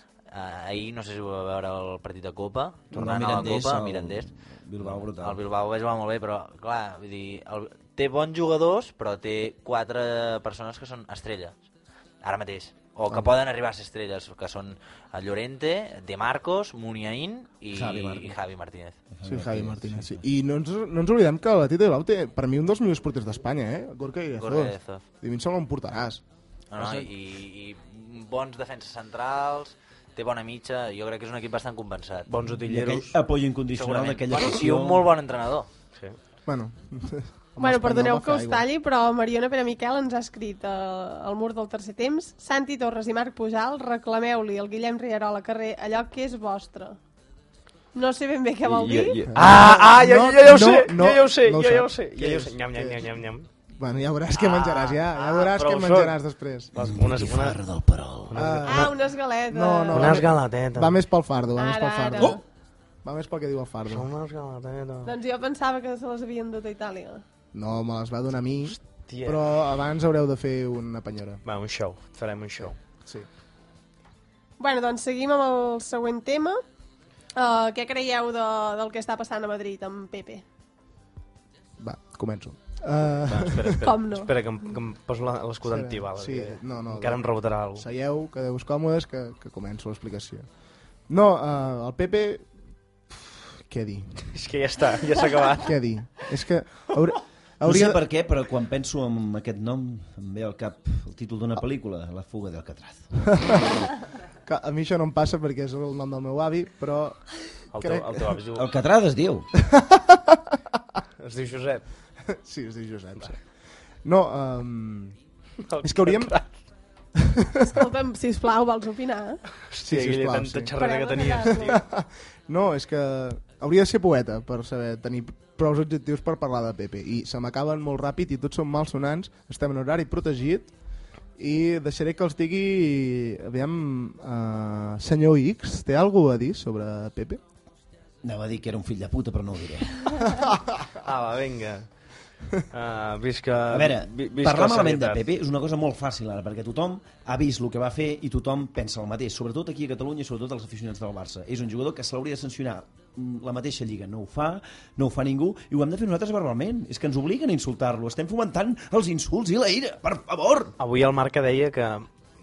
ahir, no sé si ho va veure el partit de Copa, No, tornant a la Mirandés, Copa, el- el Mirandés. Bilbao brutal. El Bilbao va jugar molt bé, però, clar, vull dir, el, té bons jugadors, però té quatre persones que són estrelles, ara mateix. O que Ah. poden arribar a ser estrelles, que són el Llorente, De Marcos, Muniain i Javi Javi, Martínez. i Javi Martínez. Sí, Javi Martínez. Sí. I no ens, no ens oblidem que l'Atleti de Bilbao té, per mi, un dels millors porters d'Espanya, eh? Gorka Gorka Iglesias. Iglesias. I a mi em sembla un portaràs. No, no, i, i bons defenses centrals, té bona mitja, jo crec que és un equip bastant compensat. Bons utilleros. I aquell apoy incondicional Segurament. d'aquella bueno, I afició. un molt bon entrenador. Sí. Bueno. Bueno, Espanyol perdoneu va que fer us aigua. talli, però Mariona Pere Miquel ens ha escrit eh, al mur del tercer temps Santi Torres i Marc Pujal, reclameu-li al Guillem Rierola Carrer allò que és vostre. No sé ben bé què vol dir. Ah, ah, ja, No, ja, ja ho no, sé, no, ja, ja ho sé, no ho ja, ja ho sap. sé, Què ja, ja ho és? sé. Nyam, nyam, nyam, nyam, nyam. Bueno, ja veuràs Ah, què menjaràs, ja. Ja veuràs però què ho menjaràs són. després. Les- unes- Un fardo del perol. Ah, unes galetes. No, no, Unes va- galatetes. Va més pel fardo, va més pel Ara, ara. fardo. Oh! Va més pel que diu el fardo. Són unes galatetes. Doncs jo pensava que se les havien dut a Itàlia. No, me les va donar a mi, però abans haureu de fer una penyora. Va, un show, farem un show. Sí. Bueno, doncs seguim amb el següent tema. Uh, què creieu de, del que està passant a Madrid amb Pepe? Va, començo. Uh... Va, espera, espera, Com no? espera que, em, que em poso la- l'escut Espera, antibala. sí, no, no, encara no. em rebotarà alguna cosa. Seieu, quedeu-vos còmodes, que, que començo l'explicació. No, eh, el Pepe... Uf, Què dir? És que ja està, ja s'ha acabat. Què dir? És que... Hauré... No Hauria... sé per què, però quan penso en aquest nom em ve al cap el títol d'una pel·lícula, La fuga d'Alcatraz. que a mi això no em passa perquè és el nom del meu avi, però... El teu- el teu avi es diu- Alcatraz es diu. Es diu Josep. Sí, es diu Josep, sí. No, um... és que hauríem... Escolta'm, sisplau, vols opinar? Sí, Hòstia, Guille, sisplau, tanta sí. xerrada que Pareu de tenies, tio. No, és que hauria de ser poeta per saber tenir prou objectius per parlar de Pepe i se m'acaben molt ràpid i tots són malsonants estem en horari protegit i deixaré que els digui aviam, uh, senyor X té alguna a dir sobre Pepe? Anava a dir que era un fill de puta, però no ho diré. Ah, va, vinga. Uh, visca, A veure, vi- visca parlar la malament de serietat. Pepe és una cosa molt fàcil ara, perquè tothom ha vist el que va fer i tothom pensa el mateix, sobretot aquí a Catalunya i sobretot els aficionats del Barça. És un jugador que se l'hauria de sancionar Mm, la mateixa lliga. No ho fa, no ho fa ningú, i ho hem de fer nosaltres verbalment. És que ens obliguen a insultar-lo. Estem fomentant els insults i la ira, per favor! Avui el Marca deia que...